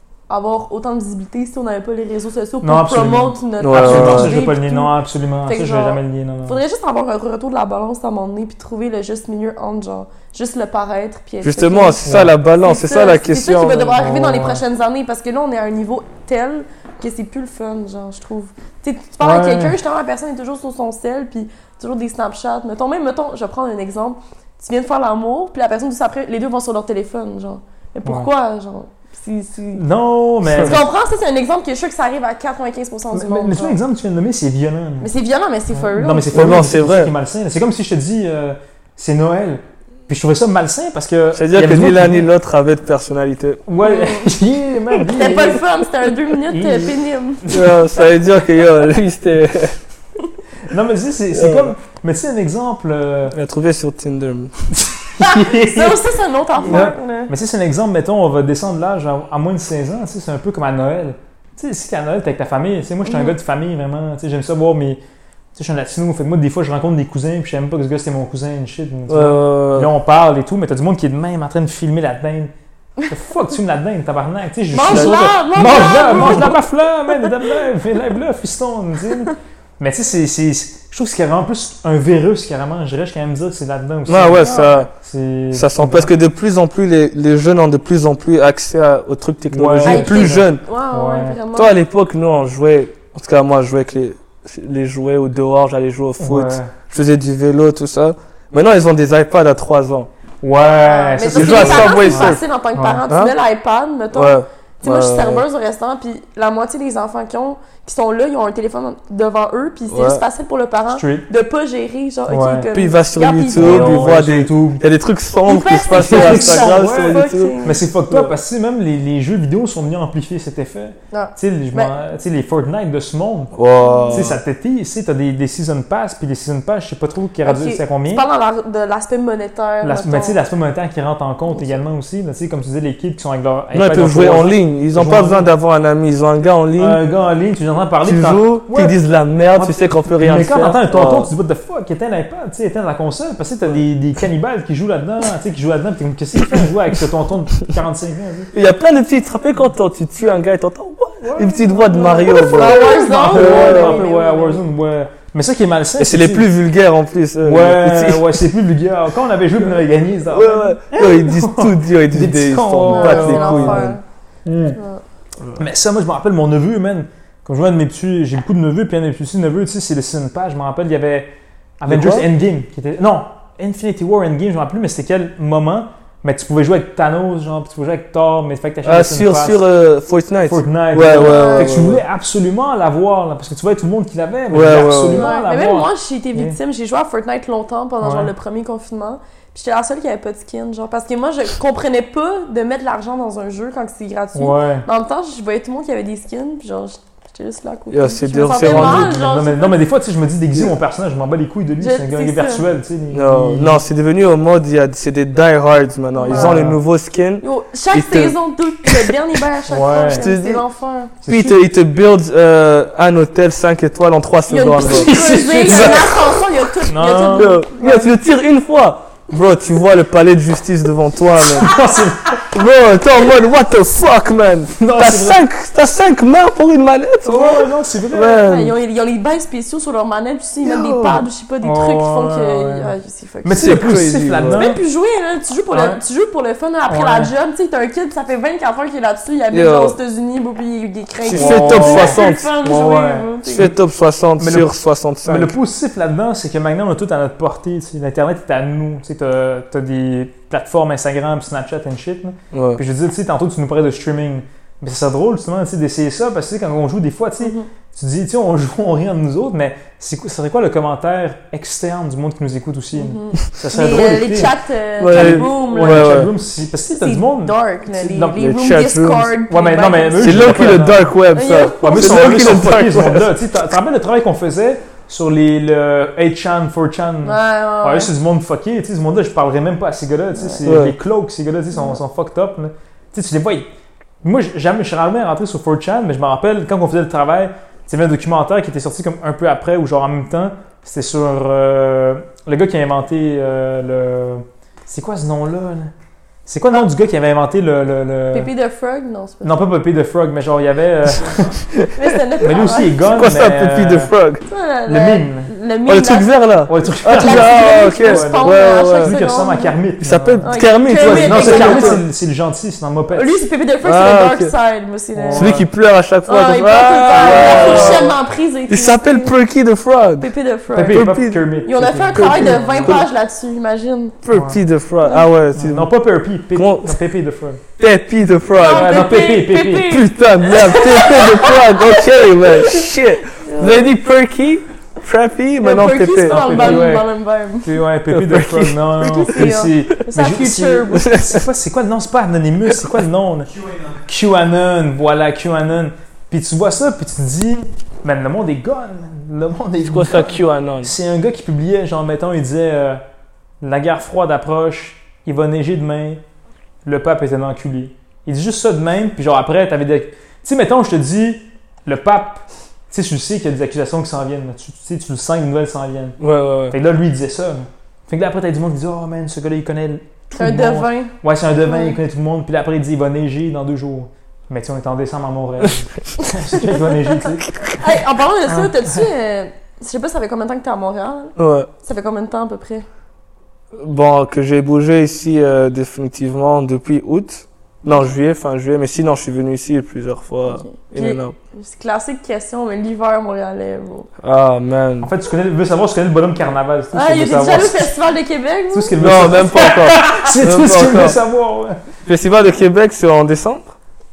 avoir autant de visibilité si on n'avait pas les réseaux sociaux pour Non, absolument. promouvoir notre Ouais, Absolument, ouais, ça idée je vais pas le puis tout. nier, non, absolument. Fait Ça que je vais genre, jamais le nier, non, non. Faudrait juste avoir un retour de la balance à un moment donné, puis trouver le juste milieu entre genre, juste le paraître, puis être Justement, heureux. c'est ça la balance, c'est ça la C'est ça question. qui va devoir arriver dans les Ouais. prochaines années, parce que là, on est à un niveau tel que c'est plus le fun, genre, je trouve. Tu sais, tu parles à Ouais. quelqu'un, justement, la personne est toujours sur son sel, puis toujours des Snapchats. Mettons, même, mettons, je vais prendre un exemple. Tu viens de faire l'amour, puis la personne, juste après, les deux vont sur leur téléphone, genre. Mais pourquoi, genre? Si, si- Non, mais. Tu comprends? Ça, c'est un exemple que je suis sûr que ça arrive à 95% Mais- du mais- monde. Mais tu vois, genre. l'exemple que tu viens de nommer, c'est violent. Mais c'est violent, mais c'est for real. Non, mais c'est Ouais, pas non, c'est vrai. C'est malsain. là. C'est comme si je te dis, euh, c'est Noël. Puis je trouvais ça malsain parce que. C'est-à-dire il y que avait ni du l'un monde qui- ni l'autre avait de personnalité. Ouais, yeah, man, C'était yeah. pas le fun, c'était un deux minutes euh, Mmh. pénible. Euh, ça veut dire que yo, lui, c'était. Non, mais tu sais, c'est c'est Euh. comme. Mais tu sais, un exemple. euh, On l'a trouvé sur Tinder. Ça aussi, c'est un autre affaire, là. Mais tu sais, c'est un exemple, mettons, on va descendre l'âge à, à moins de 16 ans, tu sais, c'est un peu comme à Noël. Tu sais, si t'es à Noël, t'es avec ta famille, tu sais, moi, je suis un Mm. Mhm. gars de famille, vraiment, tu sais, j'aime ça voir mes... Tu sais, je suis un latino, fait que moi, des fois, je rencontre des cousins, puis je sais même pas que ce gars, c'est mon cousin, une shit. tu Ouais, vois. ouais, Puis ouais. Là, on parle et tout, mais t'as du monde qui est de même en train de filmer la dinde. The fuck, tu me la dinde, tabarnak, tu sais, je je suis sûr Mange-la, que- Mange-la, mange-la! mange-la, baffe-la, man, donne-la, fais-la, fiston, tu sais. Mais tu sais, c'est- c'est... c'est- Je trouve que c'est vraiment plus un virus, carrément, je dirais, je quand même dire que c'est là-dedans aussi. Ah, Non, Ah, ouais, ça, C'est- ça sent parce que de plus en plus les, les jeunes ont de plus en plus accès à- aux trucs technologiques Ouais. plus jeunes. Ouais, ouais, Ouais. vraiment. Toi à l'époque, nous on jouait, en tout cas moi je jouais avec les, les jouets au dehors, j'allais jouer au foot, Ouais. je faisais du vélo, tout ça. Maintenant ils ont des iPads à 3 ans. Ouais, Ah, ça mais c'est parce que joue à les parents, Subway c'est Surf. facile en tant que Ouais. parent. Tu Hein? mets l'iPad, mettons. Ouais. Tu sais, moi, je suis Ouais, ouais. serveuse au restaurant, puis la moitié des enfants qui, ont, qui sont là, ils ont un téléphone devant eux, puis c'est Ouais. juste facile pour le parent street. Mm. de pas gérer, genre, OK, Ouais. comme... Puis il va sur Regarde, YouTube, vidéo. il voit des... tout. Il y a des trucs sombres Il qui fait se passent ses sur trucs Instagram, sur sombres, Fuck, YouTube. c'est- Mais c'est fucked up parce que tu sais, même les, les jeux vidéo sont venus amplifier cet effet. Tu Ouais. sais, les- je Ah. Mais- m'en- tu sais, les Fortnite de ce monde. Wow. Tu sais, ça t'étille, tu sais, t'as des, des season pass, puis les season pass, je sais pas trop qui est rendu, Ok. c'est à Tu combien. parles dans la- de l'aspect monétaire, La, mettons. mais tu sais, l'aspect monétaire qui rentre en compte également aussi. là, Tu sais, comme tu disais, les kids qui sont avec leur. Non, ils iPad, peuvent jouer en jouent- ligne. Ils n'ont Jouer pas en besoin ligne. d'avoir un ami. Ils ont un gars en ligne. Un Euh, gars en ligne, tu les entends parler. Tu puis t'en- joues, Ouais. ils disent la merde, tu sais qu'on peut rien mais faire. quand t'entends un tonton, Oh. tu dis what the fuck, éteins l'iPad, tu sais, éteins la console, parce que t'as des, des cannibales qui jouent là-dedans, tu sais, qui jouent là-dedans, puis t'es comme, qu'est-ce qu'il fait à jouer avec ce tonton de 45 ans, tu sais? Il y a plein de petits frappés quand t'en- tu tues un gars et t'entends ouais, une petite voix de Mario. bro. Ah, Je m'en rappelle, Ouais, ouais, ouais, je m'en rappelle, ouais, ouais, ouais. Warzone, ouais. Mais ça qui est malsain. Et c'est les que- plus vulgaires en plus. euh, les Ouais, petits. ouais, c'est plus vulgaire. Quand on avait joué, puis on avait gagné, ça. Ouais, ouais. Yo, ils disent tout, yo, Des ils disent petits des. Ils cons, s'en Ouais, pas battent c'est les l'enfer. couilles. man. Mm. Mais ça, moi, je me rappelle mon neveu, man. Quand je vois un de mes petits, j'ai beaucoup de neveux, puis un de mes petits neveux, tu sais, c'est le Sin Page. Je me rappelle, il y avait Avengers quoi? Endgame qui était. Non, Infinity War Endgame, je me rappelle plus, mais c'était quel moment. Mais tu pouvais jouer avec Thanos, genre, puis tu pouvais jouer avec Thor, mais fait que t'achètes Ah, le Sin sur, Pass. sur euh, Fortnite. Fortnite. Ouais, ouais, ouais, Fait que tu ouais, voulais absolument l'avoir, là, parce que tu voyais tout le monde qui l'avait, mais tu Ouais, voulais ouais, ouais. absolument Ouais, mais l'avoir. même moi, j'ai été Ouais. victime. J'ai joué à Fortnite longtemps pendant genre Ouais. le premier confinement. Puis j'étais la seule qui avait pas de skin, genre parce que moi je comprenais pas de mettre de l'argent dans un jeu quand c'est gratuit. Ouais. Mais En même temps, je voyais tout le monde qui avait des skins, puis genre j'étais juste là à côté. Yeah, c'est Je me dur, sentais c'est rendu- mal, genre, non, mais, j'ai- non, mais des fois, tu sais, je me dis déguiser mon personnage, je m'en bats les couilles de lui, Je- c'est un gars c'est ça. virtuel, tu sais. les- Non, les- non, c'est devenu au mode, il y a- c'est des diehards maintenant. Ils ont Ouais. les nouveaux skins. Yo, chaque Et te- saison, tout le dernier bail à chaque Ouais. fois, Je te c'est dis- l'enfer. c'est Puis ils te, sûr. ils te build euh, un hôtel 5 étoiles en 3 Il y a une secondes. piscine creusée, il y a un ascenseur, il y y a tout. il y a Non. tout- Yo, yo, tu le tires une fois. Bro, tu vois le palais de justice devant toi, man. Non, c'est- Bro, t'es en mode, what the fuck, man. non, T'as c'est vrai. cinq, t'as cinq mains pour une mallette, Ouais, non, c'est vrai. man. Ils ont, ils ont les bains spéciaux sur leur manette, puis ils mettent Yo. des pads, je sais pas, des Oh, trucs qui font que. ouais, ouais. Ah, c'est fuck. Mais tu sais, C'est le positif crazy, là-dedans. Tu peux même plus jouer, là. Tu joues pour, Ouais. le, tu joues pour le fun après Hein? Ouais. la job. Tu sais, t'as un kid, ça fait 24 heures qu'il est là-dessus. Il habite Yo. genre aux États-unis, bon, puis il est craint. Tu Ouais. fais top Ouais. C'est le 60. fun de Ouais, jouer, ouais. là, Tu tu fais sais. top 60 Mais le- sur 65. Mais le positif là-dedans, c'est que maintenant, on a tout à notre portée. tu sais. L'Internet est à nous. Tu sais, t'as t'as des plateformes Instagram, Snapchat and shit. là. Ouais. Puis je dis, tu sais, tantôt, tu nous parlais de streaming. Mais c'est ça drôle, justement, tu sais, d'essayer ça, parce que tu sais, quand on joue, des fois, tu sais, Mhm. tu dis, tu sais, on joue, on rit entre nous autres, mais c'est quoi- ça serait quoi le commentaire externe du monde qui nous écoute aussi? là? Mhm. Ça serait drôle. Les, les d'écouter. chats, euh, Ouais. chat boom, Ouais, là. Ouais, les ouais. chatrooms, si- parce que si t'as du monde. dark, là, c'est- les, non, les les rooms chat Discord. Ouais, mais non, mais eux, C'est je là suis qui le d'accord. dark web, Ouais, ça. ouais. Ouais, mais C'est ils sont- là ils qui sont le fuckés, ils dark sont web. là. Tu sais, t'as- t'as rappelles le travail qu'on faisait sur les, le 8chan, 4chan? Ouais, ouais, Ouais, ouais. Ah, c'est du monde fucké, tu sais, ce monde-là, je parlerai même pas à ces gars-là, tu sais, c'est Ouais. les cloaks, ces gars-là, tu sais, sont, sont fucked up. là. Tu sais, tu les vois, ils- moi, j- jamais, je suis rarement rentré sur 4chan, mais je me rappelle, quand on faisait le travail, tu sais, il y avait un documentaire qui était sorti comme un peu après, ou genre en même temps, c'était sur euh, le gars qui a inventé euh, le... C'est quoi ce nom-là? là? C'est quoi le nom du gars qui avait inventé le... le- le- Pépé de Frog, non, c'est pas Non, pas Poppy the Frog, mais genre, il y avait... euh, Mais c'était notre mais lui aussi, il travail. est gone, C'est quoi ça, mais, Peppy the euh, Frog Ça, Le mime. Le mime. Oh, le là. truc vert, là. Ouais, le truc... Ah, La tu petite l'as, ah, lumière ok. qui se pend, Ouais, là, à ouais. chaque Lui qui ressemble à seconde. Kermit. Il s'appelle Ouais. Kermit, ouais. Kermit, Non, c'est Exactement. Kermit, c'est le- c'est le gentil, c'est dans le moped. Lui, c'est Pépé de Frog, Ah, c'est ok. le Dark Side. Moi, c'est le. Ouais. Celui qui pleure à chaque fois. Ah, comme il ça. parle tout Ah, le temps. Il ouais. a fait le chien d'emprise et tout. Il s'appelle Perky the Frog. Pépé de Frog. Pépé, pas Pépé. Kermit. Et on a Pépé. fait un travail de 20 pages là-dessus, imagine. Perky the Frog. Ah ouais, c'est Non, pas Pépé, Pépé, Comment- non, Pépé de Frog. Peppy the Frog. Ah, non, Pépé, Pépé. Putain de merde, Pépé the Frog. Ok, man. Shit. Vous avez dit Perky, Preppy, maintenant Pépé. Pépé. c'est dans le Ah, Pépé, même- ouais. dans le même vibe. Puis, ouais, Pépé de Frog, non, non, Pépé, puis c'est- c'est... C'est un Mais je- future. bro. c'est- C'est pas- c'est quoi le nom? C'est pas Anonymous, c'est quoi le nom? là? QAnon, voilà, QAnon. Puis tu vois ça, puis tu te dis, man, le monde est gone, man. le monde est Quoi ça, gone. QAnon C'est un gars qui publiait, genre, mettons, il disait euh, La guerre froide approche, il va neiger demain, le pape est un enculé. Il dit juste ça de même, puis genre après, t'avais des. Tu sais, mettons, je te dis, le pape, tu sais, tu le sais qu'il y a des accusations qui s'en viennent, là. tu, tu sais, tu le sens que les nouvelles s'en viennent. Ouais, ouais, ouais. Fait que là, lui, il disait ça. là. Fait que là, après, t'as du monde qui dit Oh man, ce gars-là, il connaît tout C'est un le monde. devin. Ouais, c'est un devin, Ouais. il connaît tout le monde, puis là, après, il dit Il va neiger dans deux jours. Mais tu sais, on est en décembre à Montréal. c'est qu'il va neiger, tu sais. Hey, en parlant de Ah. ça, t'as-tu. euh, Je sais pas, ça fait combien de temps que t'es à Montréal? Ouais. Ça fait combien de temps à peu près? Bon, que j'ai bougé ici euh, définitivement depuis août. Non, juillet, fin juillet. Mais sinon, je suis venu ici plusieurs fois. Ok. In and out. C'est classique question, mais l'hiver montréalais, bro. Ah, man. En fait, tu, connais, tu veux savoir, tu connais le bonhomme carnaval. c'est tout ce Ah, qu'il il veut était déjà savoir. allé au Festival de Québec, Tout bro? ce qu'il veut Non, savoir. même pas encore. Ah, C'est Même tout pas ce qu'il veut encore. savoir, ouais. Festival de Québec, c'est en décembre